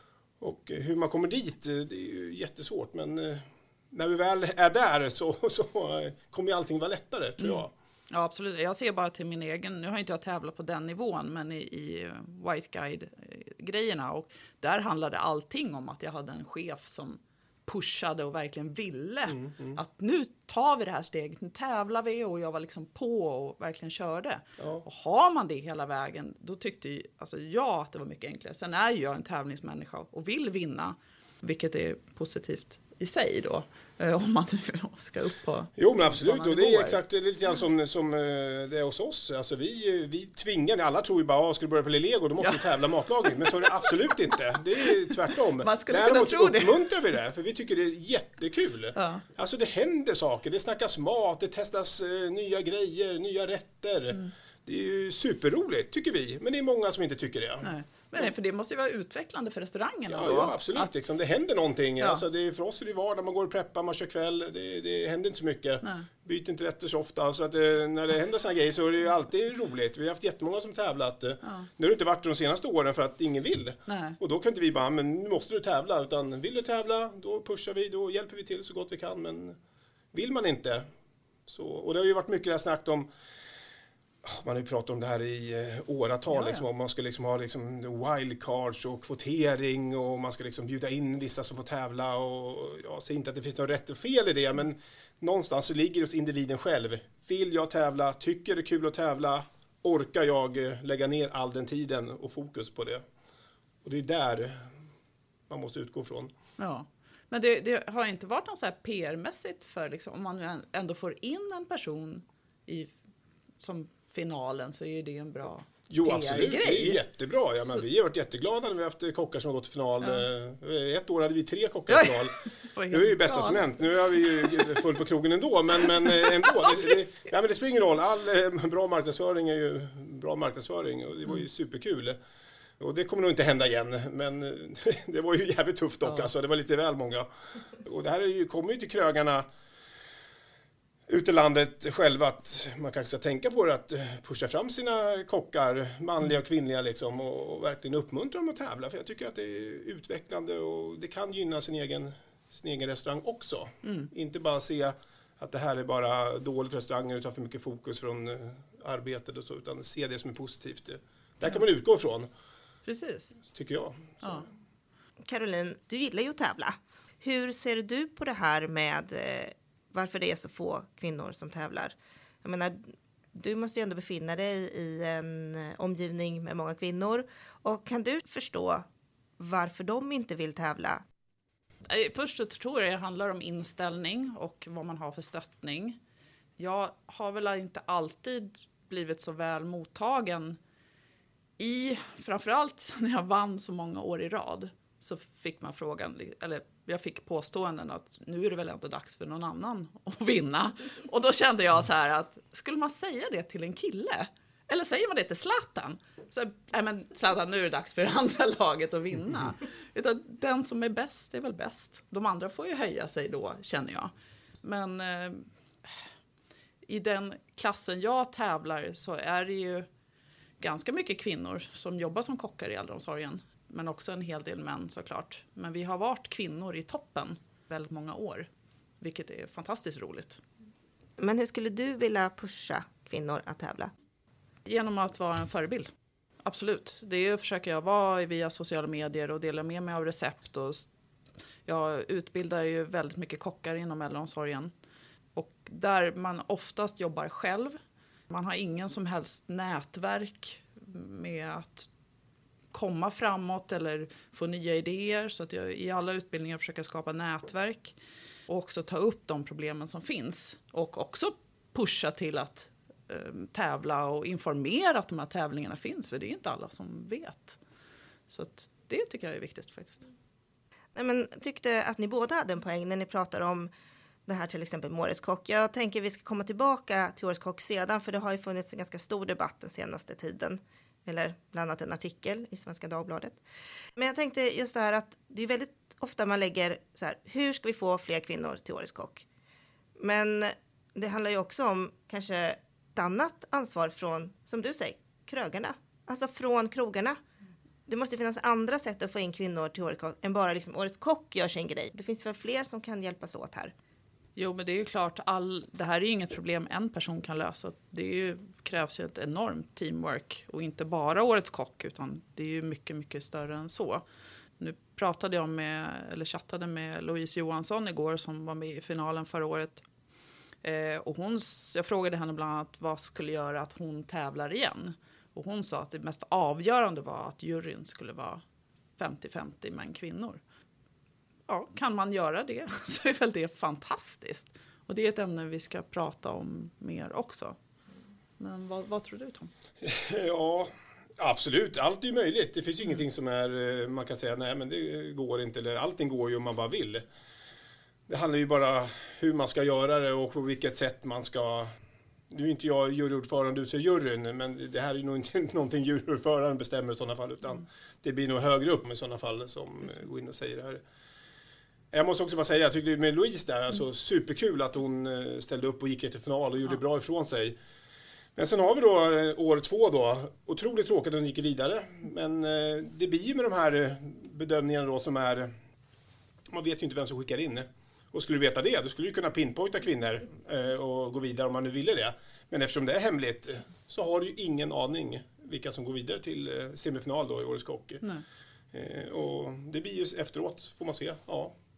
Och eh, hur man kommer dit, eh, det är ju jättesvårt, men eh, när vi väl är där så, så kommer ju allting vara lättare, tror jag. Mm. Ja, absolut. Jag ser bara till min egen, nu har inte jag tävlat på den nivån, men i, i White Guide-grejerna. Och där handlade allting om att jag hade en chef som pushade och verkligen ville att nu tar vi det här steget, nu tävlar vi och jag var liksom på och verkligen körde. Ja. Och har man det hela vägen, då tyckte ju, alltså jag att det var mycket enklare. Sen är ju jag en tävlingsmänniska och vill vinna, vilket är positivt i sig då, om man nu ska upp på Jo men absolut, och det är exakt det är lite grann som, som eh, det är hos oss. Alltså vi, vi tvingar, alla tror ju bara, ah, ska du börja på Lego då måste du tävla matlagning. Men så är det absolut inte. Det är tvärtom. Man skulle kunna Däremot tro det. uppmuntrar vi det, för vi tycker det är jättekul. Ja. Alltså det händer saker, det snackas mat, det testas eh, nya grejer, nya rätter. Mm. Det är ju superroligt, tycker vi. Men det är många som inte tycker det. Nej. Nej, för det måste ju vara utvecklande för restaurangerna Ja, ja absolut. Att- Liksom, det händer någonting. Ja. Alltså, det för oss är det vardag, man går och preppar, man kör kväll. Det, det händer inte så mycket. Nej. Byter inte rätter så ofta. Så att, eh, när det händer sådana grejer så är det ju alltid roligt. Vi har haft jättemånga som tävlat. eh. Nu har det inte varit de senaste åren för att ingen vill. Nej. Och då kan inte vi bara, men nu måste du tävla. Utan vill du tävla, då pushar vi, då hjälper vi till så gott vi kan. Men vill man inte, så... Och det har ju varit mycket det här snack om man har ju pratat om det här i eh, åratal, Ja, ja. liksom, om man ska liksom ha liksom wildcards och kvotering och man ska liksom bjuda in vissa som får tävla. Och jag säger inte att det finns något rätt och fel i det, men någonstans så ligger det hos individen själv. Vill jag tävla? Tycker det är kul att tävla? Orkar jag eh, lägga ner all den tiden och fokus på det? Och det är där man måste utgå från. Ja. Men det, det har inte varit något så PR-mässigt för liksom, om man ändå får in en person i, som finalen så är det en bra... Jo, absolut. Det är jättebra. Ja, men vi har varit jätteglada när vi har haft kockar som har gått till final. Eh, Ett år hade vi tre kockar Ja. i final. Nu är det ju bästa som hänt. Nu är vi ju full på krogen ändå, men, men eh, ändå. Det, det, ja, men det spelar ingen roll. All eh, bra marknadsföring är ju bra marknadsföring och det var ju superkul. Och det kommer nog inte hända igen, men det var ju jävligt tufft dock. Ja. Alltså, det var lite väl många. Och det här är ju, kommer ju till krögarna ute i landet själva att man kanske ska tänka på det, att eh, pusha fram sina kockar, manliga och kvinnliga liksom, och, och verkligen uppmuntra dem att tävla. För jag tycker att det är utvecklande och det kan gynna sin egen, sin egen restaurang också. Inte bara se att det här är bara dåligt för restauranger och tar för mycket fokus från eh, arbetet och så, utan se det som är positivt. Det- Där kan man utgå ifrån, Precis. tycker jag. Ja. Caroline, du gillar ju att tävla. Hur ser du på det här med eh, varför det är så få kvinnor som tävlar? Jag menar, du måste ju ändå befinna dig i en eh, omgivning med många kvinnor. Och kan du förstå varför de inte vill tävla? Eh, först så tror jag det handlar om inställning och vad man har för stöttning. Jag har väl inte alltid blivit så väl mottagen i, framförallt när jag vann så många år i rad, så fick man frågan, eller jag fick påståenden att nu är det väl ändå dags för någon annan att vinna. Och då kände jag så här att, skulle man säga det till en kille? Eller säger man det till Zlatan? Så, nej men Zlatan, nu är det dags för det andra laget att vinna. Utan den som är bäst är väl bäst. De andra får ju höja sig då, känner jag. Men eh, i den klassen jag tävlar så är det ju ganska mycket kvinnor som jobbar som kockar i äldreomsorgen. Men också en hel del män såklart. Men vi har varit kvinnor i toppen väldigt många år. Vilket är fantastiskt roligt. Men hur skulle du vilja pusha kvinnor att tävla? Genom att vara en förebild. Absolut. Det försöker jag vara via sociala medier och dela med mig av recept. Och jag utbildar ju väldigt mycket kockar inom äldreomsorgen. Och där man oftast jobbar själv. Man har ingen som helst nätverk med att komma framåt eller få nya idéer. Så att jag i alla utbildningar försöker skapa nätverk. Och också ta upp de problemen som finns. Och också pusha till att eh, tävla och informera att de här tävlingarna finns. För det är inte alla som vet. Så att det tycker jag är viktigt faktiskt. Nej, men jag tyckte att ni båda hade en poäng när ni pratar om det här till exempel med Årets kock. Jag tänker vi ska komma tillbaka till Årets kock sedan, för det har ju funnits en ganska stor debatt den senaste tiden. Eller bland annat en artikel i Svenska Dagbladet. Men jag tänkte just det här att det är väldigt ofta man lägger så här, hur ska vi få fler kvinnor till Årets kock? Men det handlar ju också om kanske ett annat ansvar från, som du säger, krögarna. Alltså från krogarna. Det måste finnas andra sätt att få in kvinnor till Årets kock än bara liksom Årets kock gör sin grej. Det finns väl fler som kan hjälpas åt här. Jo, men det är ju klart, all, det här är ju inget problem en person kan lösa. Det ju, krävs ju ett enormt teamwork och inte bara Årets kock utan det är ju mycket, mycket större än så. Nu pratade jag med, eller chattade med Louise Johansson igår som var med i finalen förra året. Eh, och hon, jag frågade henne bland annat vad skulle göra att hon tävlar igen. Och hon sa att det mest avgörande var att juryn skulle vara 50-50 män kvinnor ja, kan man göra det så är väl det fantastiskt. Och det är ett ämne vi ska prata om mer också. Men vad, vad tror du Tom? Ja, absolut. Allt är ju möjligt. Det finns ju ingenting som är, eh, man kan säga nej men det går inte. Eller allting går ju om man bara vill. Det handlar ju bara hur man ska göra det och på vilket sätt man ska... Nu är inte jag juryordförande, du ser juryn, men det här är nog inte någonting juryordföranden bestämmer i sådana fall, utan det blir nog högre upp i sådana fall som går in och säger det här. Jag måste också bara säga, jag tyckte med Louise där, alltså superkul att hon eh, ställde upp och gick till final och gjorde bra ifrån sig. Men sen har vi då eh, år två då. Otroligt tråkigt att hon gick vidare. Men eh, det blir ju med de här bedömningarna då som är... Man vet ju inte vem som skickar in. Och skulle du veta det, då skulle du kunna pinpointa kvinnor och gå vidare om man nu ville det. Men eftersom det är hemligt så har du ju ingen aning vilka som går vidare till semifinal då i Årets Kock. Och det blir ju efteråt, får man se. Ja.